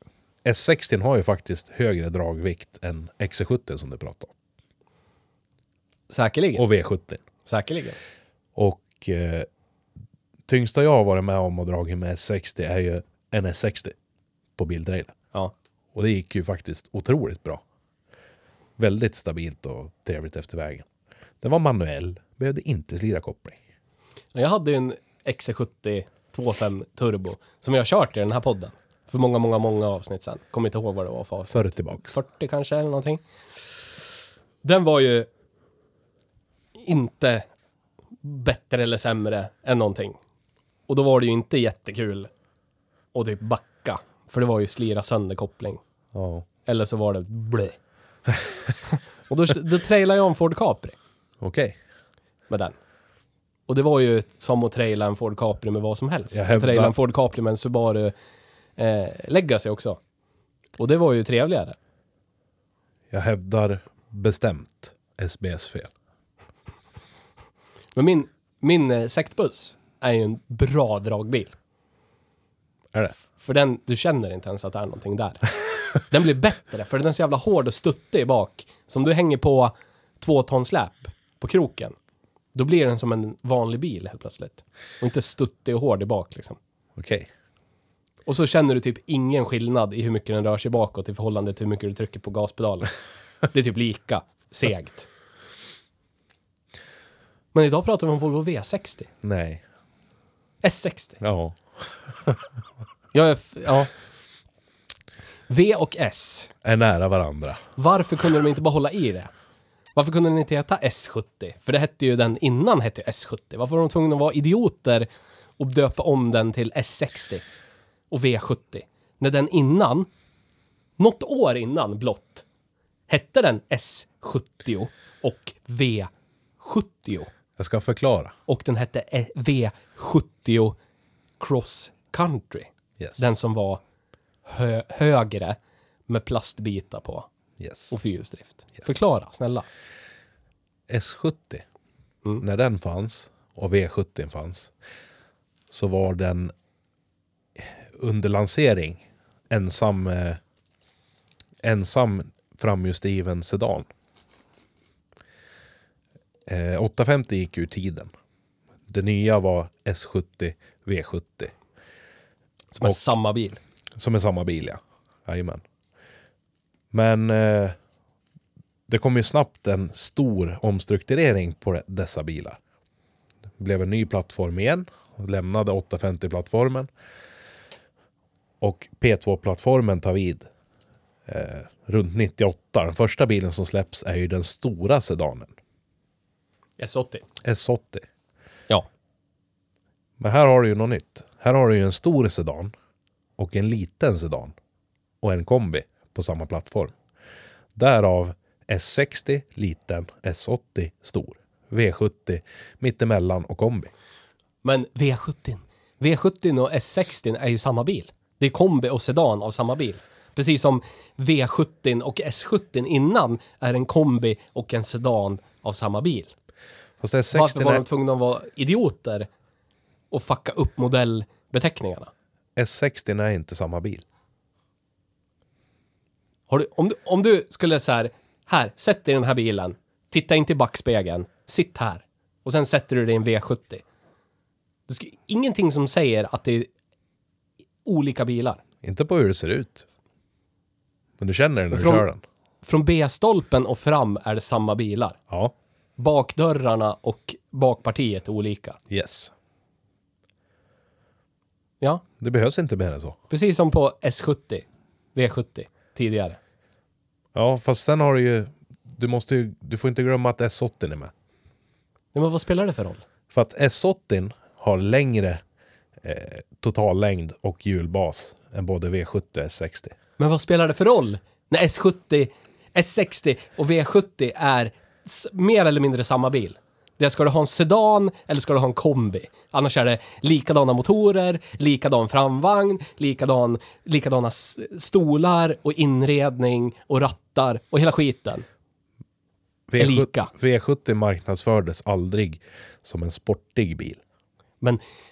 S60 har ju faktiskt högre dragvikt än XC70 som du pratade om. säkerligen. Och V70. Säkerligen. Och eh, tyngsta jag har varit med om och dragit med S60 är ju en S60 på biltrailer. Ja. Och det gick ju faktiskt otroligt bra. Väldigt stabilt och trevligt efter vägen. Den var manuell, behövde inte slira koppling. Och Jag hade ju en XC70 25 Turbo som jag har kört i den här podden. För många, många, många avsnitt sedan. Kommer inte ihåg vad det var för avsnitt. Förr tillbaks. 40 kanske eller någonting. Den var ju inte bättre eller sämre än någonting. Och då var det ju inte jättekul att typ backa. För det var ju slira sönder koppling. Ja, Eller så var det blä. och då, då trailade jag en Ford Capri okej. med den. Och det var ju som att traila en Ford Capri med vad som helst. Jag hävdar- Traila en Ford Capri med en Subaru eh, Legacy också. Och det var ju trevligare. Jag hävdar bestämt SBS-fel. Men min, min eh, sektbuss är ju en bra dragbil. Är det? För den, du känner inte ens att det är någonting där. Den blir bättre, för den är så jävla hård och stöttig bak. Som du hänger på två ton släp på kroken. Då blir den som en vanlig bil helt plötsligt. Och inte stöttig och hård i bak liksom. Okej. Och så känner du typ ingen skillnad i hur mycket den rör sig bakåt i förhållande till hur mycket du trycker på gaspedalen. Det är typ lika segt. Men idag pratar vi om Volvo V60. Nej. S60. Ja. Jag är f- ja. V och S. Är nära varandra. Varför kunde de inte bara hålla i det? Varför kunde den inte heta S70? För det hette ju den innan hette ju S70. Varför var de tvungna att vara idioter och döpa om den till S60 och V70? När den innan, något år innan blott, hette den S70 och V70. Jag ska förklara. Och den hette E- V70 Cross Country. Yes. Den som var hö högre med plastbitar på yes. och fyrhjulsdrift. Förklara, snälla. S70, när den fanns och V70 fanns, så var den under lansering ensam, eh, ensam framhjulsdriven sedan. Eh, 850 gick ur tiden. Det nya var S70 V70 Som är samma bil. som är samma bil, ja. Jajamän. Men eh, det kom ju snabbt en stor omstrukturering på de- dessa bilar. Det blev en ny plattform igen, och lämnade 850-plattformen. Och P2-plattformen tar vid eh, runt 98. Den första bilen som släpps är ju den stora sedanen, S80. S80. Ja. Men här har du ju något nytt. Här har du ju en stor sedan och en liten sedan och en kombi på samma plattform. Därav S60 liten, S80 stor, V70 mittemellan och kombi. Men V70. V70 och S60 är ju samma bil. Det är kombi och sedan av samma bil. Precis som V70 och S70 innan är en kombi och en sedan av samma bil. Fast S60 Varför var är... de tvungna att vara idioter och fucka upp modell beteckningarna. S60 är inte samma bil. Har du, om, du, om du skulle så här, här, sätt dig i den här bilen, titta inte i backspegeln, sitt här. Och sen sätter du dig i en V70. Du ska, ingenting som säger att det är olika bilar. Inte på hur det ser ut. Men du känner den när du Från- kör den. Från B-stolpen och fram är det samma bilar. Ja, Bakdörrarna och bakpartiet är olika. yes. Ja, Det behövs inte mer än så. precis som på S70, V70 tidigare. Ja, fast sen har du ju... Du, måste ju, du får inte glömma att S80 är med. Nej, men vad spelar det för roll? För att S80 har längre eh, totallängd och hjulbas än både V70 och S60. Men vad spelar det för roll när S70, S60 och V70 är s- mer eller mindre samma bil? Det är, ska du ha en sedan eller ska du ha en kombi? Annars är det likadana motorer, likadan framvagn, likadan, likadana s- stolar och inredning och rattar och hela skiten. Är V70, lika. V70 marknadsfördes aldrig som en sportig bil. Men...